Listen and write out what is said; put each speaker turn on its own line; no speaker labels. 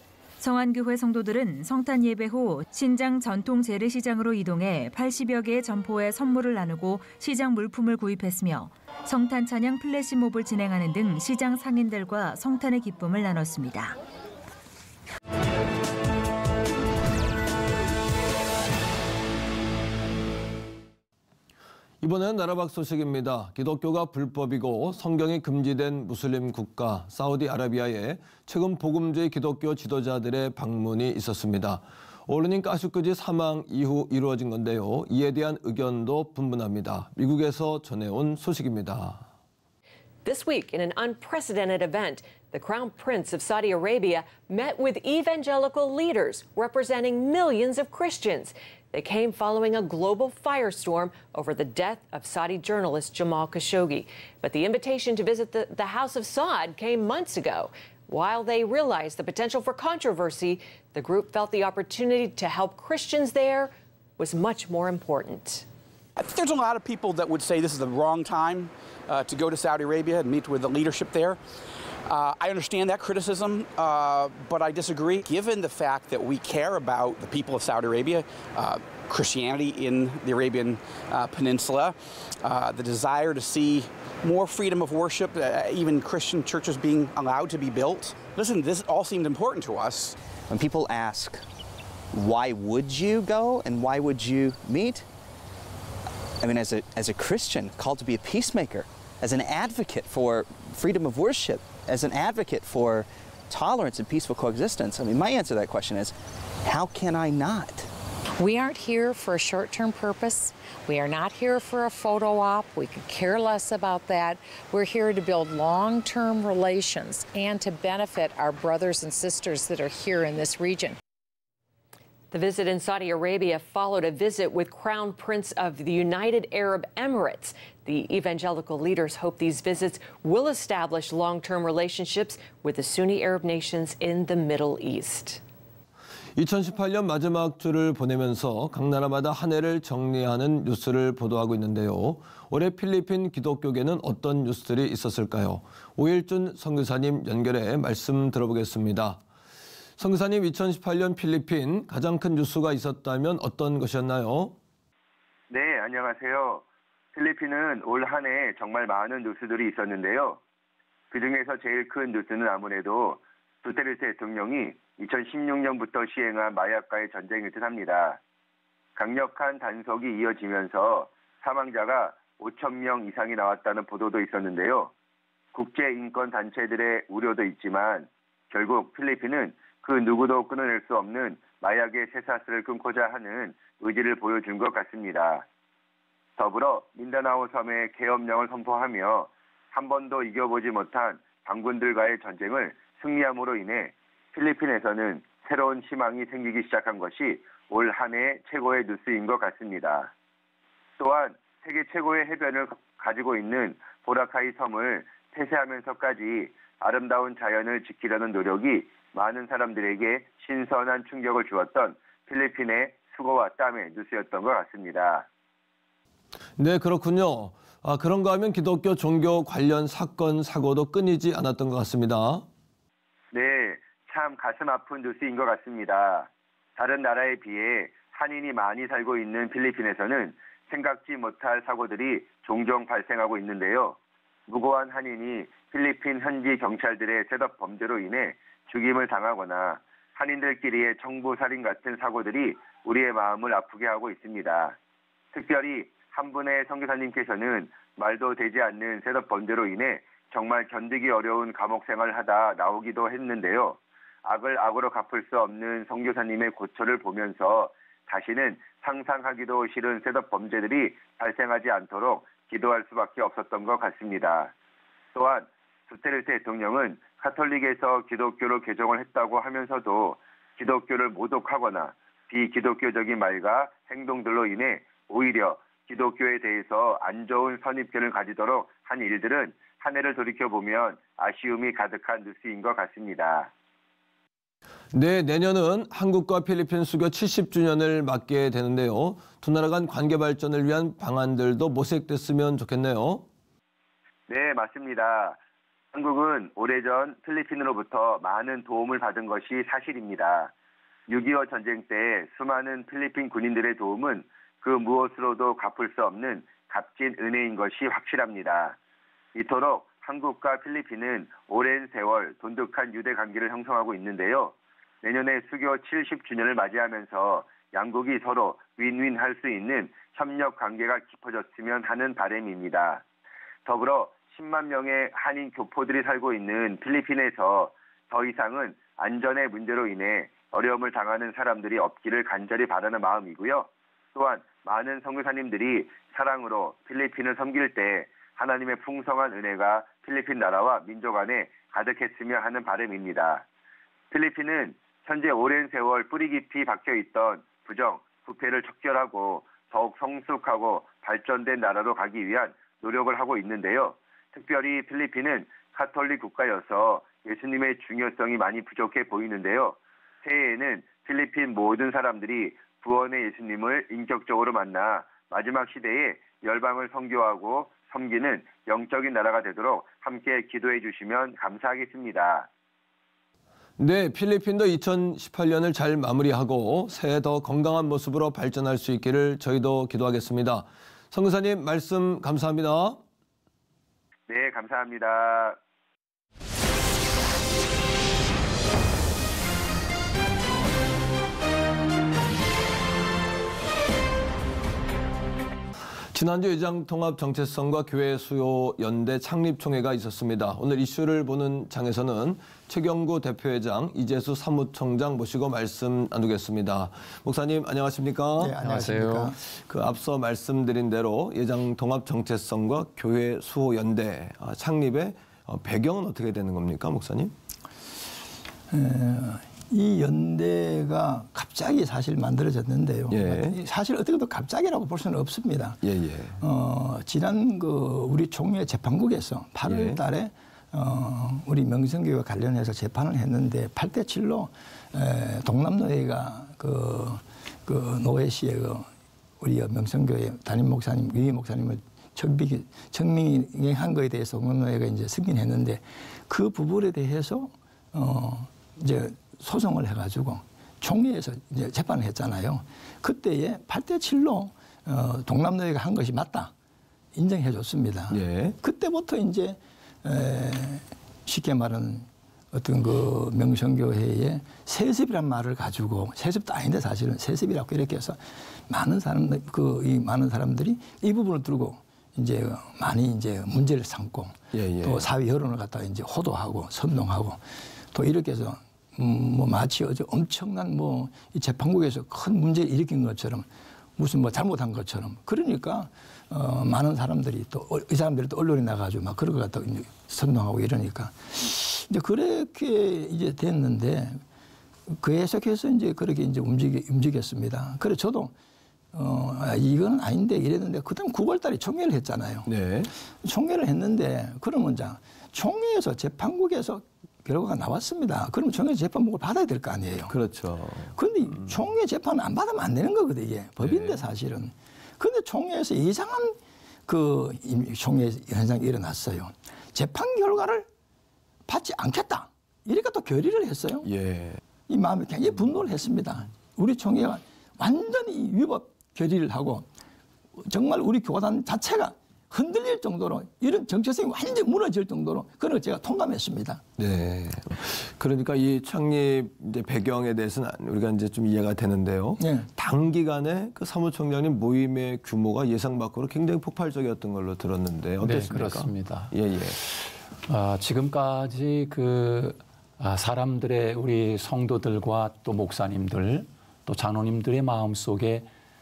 성안교회 성도들은 성탄 예배 후 신장 전통 재래시장으로 이동해 80여 개의 점포에 선물을 나누고 시장 물품을 구입했으며 성탄 찬양 플래시몹을 진행하는 등 시장 상인들과 성탄의 기쁨을 나눴습니다.
이번엔 나라박 소식입니다. 기독교가 불법이고 성경이 금지된 무슬림 국가 사우디아라비아에 최근 복음주의 기독교 지도자들의 방문이 있었습니다. 오르닌 가슈크지 사망 이후 이루어진 건데요. 이에 대한 의견도 분분합니다. 미국에서 전해온 소식입니다.
This week, in an unprecedented event, the Crown Prince of Saudi Arabia met with evangelical leaders representing millions of Christians. They came following a global firestorm over the death of Saudi journalist Jamal Khashoggi. But the invitation to visit the, the House of Saud came months ago. While they realized the potential for controversy, the group felt the opportunity to help Christians there was much more important.
I think there's a lot of people that would say this is the wrong time uh, to go to Saudi Arabia and meet with the leadership there. Uh, I understand that criticism, uh, but I disagree. Given the fact that we care about the people of Saudi Arabia, uh, Christianity in the Arabian uh, Peninsula, uh, the desire to see more freedom of worship, uh, even Christian churches being allowed to be built. Listen, this all seemed important to us.
When people ask, why would you go and why would you meet? I mean, as a, as a Christian called to be a peacemaker, as an advocate for freedom of worship, as an advocate for tolerance and peaceful coexistence, I mean, my answer to that question is how can I not?
We aren't here for a short term purpose. We are not here for a photo op. We could care less about that. We're here to build long term relations and to benefit our brothers and sisters that are here in this region.
The visit in Saudi Arabia followed a visit with Crown Prince of the United Arab Emirates. The evangelical leaders hope these visits will establish long term relationships with the Sunni Arab nations in the Middle East.
2018년 마지막 주를 보내면서 각 나라마다 한 해를 정리하는 뉴스를 보도하고 있는데요. 올해 필리핀 기독교계는 어떤 뉴스들이 있었을까요? 오일준 선교사님 연결해 말씀 들어보겠습니다. 선교사님 2018년 필리핀 가장 큰 뉴스가 있었다면 어떤 것이었나요?
네, 안녕하세요. 필리핀은 올 한 해 정말 많은 뉴스들이 있었는데요. 그 중에서 제일 큰 뉴스는 아무래도 두테르테 대통령이 2016년부터 시행한 마약과의 전쟁일 듯합니다. 강력한 단속이 이어지면서 사망자가 5천 명 이상이 나왔다는 보도도 있었는데요. 국제 인권 단체들의 우려도 있지만 결국 필리핀은 그 누구도 끊어낼 수 없는 마약의 쇠사슬을 끊고자 하는 의지를 보여준 것 같습니다. 더불어 민다나오 섬의 계엄령을 선포하며 한 번도 이겨보지 못한 반군들과의 전쟁을 승리함으로 인해 필리핀에서는 새로운 희망이 생기기 시작한 것이 올 한해 최고의 뉴스인 것 같습니다. 또한 세계 최고의 해변을 가지고 있는 보라카이 섬을 폐쇄하면서까지 아름다운 자연을 지키려는 노력이 많은 사람들에게 신선한 충격을 주었던 필리핀의 수고와 땀의 뉴스였던 것 같습니다.
네, 그렇군요. 아, 그런가 하면 기독교 종교 관련 사건, 사고도 끊이지 않았던 것 같습니다.
네, 참 가슴 아픈 뉴스인 것 같습니다. 다른 나라에 비해 한인이 많이 살고 있는 필리핀에서는 생각지 못할 사고들이 종종 발생하고 있는데요. 무고한 한인이 필리핀 현지 경찰들의 셋업 범죄로 인해 죽임을 당하거나 한인들끼리의 청부 살인 같은 사고들이 우리의 마음을 아프게 하고 있습니다. 특별히 한 분의 선교사님께서는 말도 되지 않는 셋업 범죄로 인해 정말 견디기 어려운 감옥 생활을 하다 나오기도 했는데요. 악을 악으로 갚을 수 없는 선교사님의 고초를 보면서 다시는 상상하기도 싫은 셋업 범죄들이 발생하지 않도록 기도할 수밖에 없었던 것 같습니다. 또한 두테르테 대통령은 카톨릭에서 기독교로 개종을 했다고 하면서도 기독교를 모독하거나 비기독교적인 말과 행동들로 인해 오히려 기독교에 대해서 안 좋은 선입견을 가지도록 한 일들은 한 해를 돌이켜보면 아쉬움이 가득한 뉴스인 것 같습니다.
네, 내년은 한국과 필리핀 수교 70주년을 맞게 되는데요. 두 나라 간 관계 발전을 위한 방안들도 모색됐으면 좋겠네요.
네, 맞습니다. 한국은 오래전 필리핀으로부터 많은 도움을 받은 것이 사실입니다. 6.25 전쟁 때 수많은 필리핀 군인들의 도움은 그 무엇으로도 갚을 수 없는 값진 은혜인 것이 확실합니다. 이토록 한국과 필리핀은 오랜 세월 돈독한 유대 관계를 형성하고 있는데요. 내년에 수교 70주년을 맞이하면서 양국이 서로 윈윈할 수 있는 협력 관계가 깊어졌으면 하는 바람입니다. 더불어 10만 명의 한인 교포들이 살고 있는 필리핀에서 더 이상은 안전의 문제로 인해 어려움을 당하는 사람들이 없기를 간절히 바라는 마음이고요. 또한 많은 선교사님들이 사랑으로 필리핀을 섬길 때 하나님의 풍성한 은혜가 필리핀 나라와 민족 안에 가득했으며 하는 바람입니다. 필리핀은 현재 오랜 세월 뿌리 깊이 박혀 있던 부정, 부패를 척결하고 더욱 성숙하고 발전된 나라로 가기 위한 노력을 하고 있는데요. 특별히 필리핀은 카톨릭 국가여서 예수님의 중요성이 많이 부족해 보이는데요. 새해에는 필리핀 모든 사람들이 구원의 예수님을 인격적으로 만나 마지막 시대에 열방을 선교하고 섬기는 영적인 나라가 되도록 함께 기도해 주시면 감사하겠습니다.
네, 필리핀도 2018년을 잘 마무리하고 새해 더 건강한 모습으로 발전할 수 있기를 저희도 기도하겠습니다. 성교사님 말씀 감사합니다.
네, 감사합니다.
지난주 의장통합 정체성과 교회 수요 연대 창립총회가 있었습니다. 오늘 이슈를 보는 장에서는 최경구 대표회장, 이재수 사무총장 모시고 말씀 나누겠습니다. 목사님 안녕하십니까?
네, 안녕하세요.
그 앞서 말씀드린 대로 예장 통합 정체성과 교회 수호 연대 아, 창립의 어, 배경은 어떻게 되는 겁니까, 목사님?
이 연대가 갑자기 사실 만들어졌는데요.
예.
사실 어떻게 보 갑자기라고 볼 수는 없습니다.
예, 예.
어, 지난 그 우리 총회 재판국에서 8월
예.
달에 어, 우리 명성교회 관련해서 재판을 했는데 8대 7로 에, 동남노회가 그, 그 노회시의 그 우리 명성교회 담임 목사님, 위위 목사님을 청빙, 청명한 거에 대해서 동남노회가 이제 승인했는데 그 부분에 대해서 어, 이제 소송을 해가지고 총회에서 이제 재판을 했잖아요. 그때에 8대 7로 어, 동남노회가 한 것이 맞다. 인정해 줬습니다.
예.
그때부터 이제 에, 쉽게 말하는 어떤 그 명성교회의 세습이란 말을 가지고 세습도 아닌데 사실은 세습이라고 이렇게 해서 많은 사람들 그이 많은 사람들이 이 부분을 두고 이제 많이 이제 문제를 삼고
예, 예.
또 사회 여론을 갖다가 이제 호도하고 선동하고 또 이렇게 해서 음, 뭐 마치 어제 엄청난 뭐 이 재판국에서 큰 문제를 일으킨 것처럼 무슨 뭐 잘못한 것처럼 그러니까 어, 많은 사람들이 또 이 사람들이 또 언론에 나가지고 막 그런 것 갖다 이제 선동하고 이러니까 이제 그렇게 이제 됐는데 그 해석해서 이제 그렇게 이제 움직이, 움직였습니다. 그래 저도 어, 아, 이건 아닌데 이랬는데 그다음 9월 달에 총회를 했잖아요.
네.
총회를 했는데 그러면 자 총회에서 재판국에서 결과가 나왔습니다. 그러면 총회 재판국을 받아야 될 거 아니에요.
그렇죠.
근데 총회 재판을 안 받으면 안 되는 거거든 이게 법인데
네.
사실은. 근데 총회에서 이상한 그 이- 총회 현상이 일어났어요. 재판 결과를 받지 않겠다. 이렇게 또 결의를 했어요.
예.
이 마음에 굉장히 분노를 했습니다. 우리 총회가 완전히 위법 결의를 하고 정말 우리 교단 자체가 흔들릴 정도로 이런 정체성이 완전히 무너질 정도로 그런 걸 제가 통감했습니다.
네. 그러니까 이 창립 이제 배경에 대해서는 우리가 이제 좀 이해가 되는데요.
네.
단기간에 그 사무총장님 모임의 규모가 예상 밖으로 굉장히 폭발적이었던 걸로 들었는데 어땠습니까?
네, 그렇습니다.
예, 예.
아, 지금까지 그 아, 사람들의 우리 성도들과 또 목사님들 또 장로님들의 마음 속에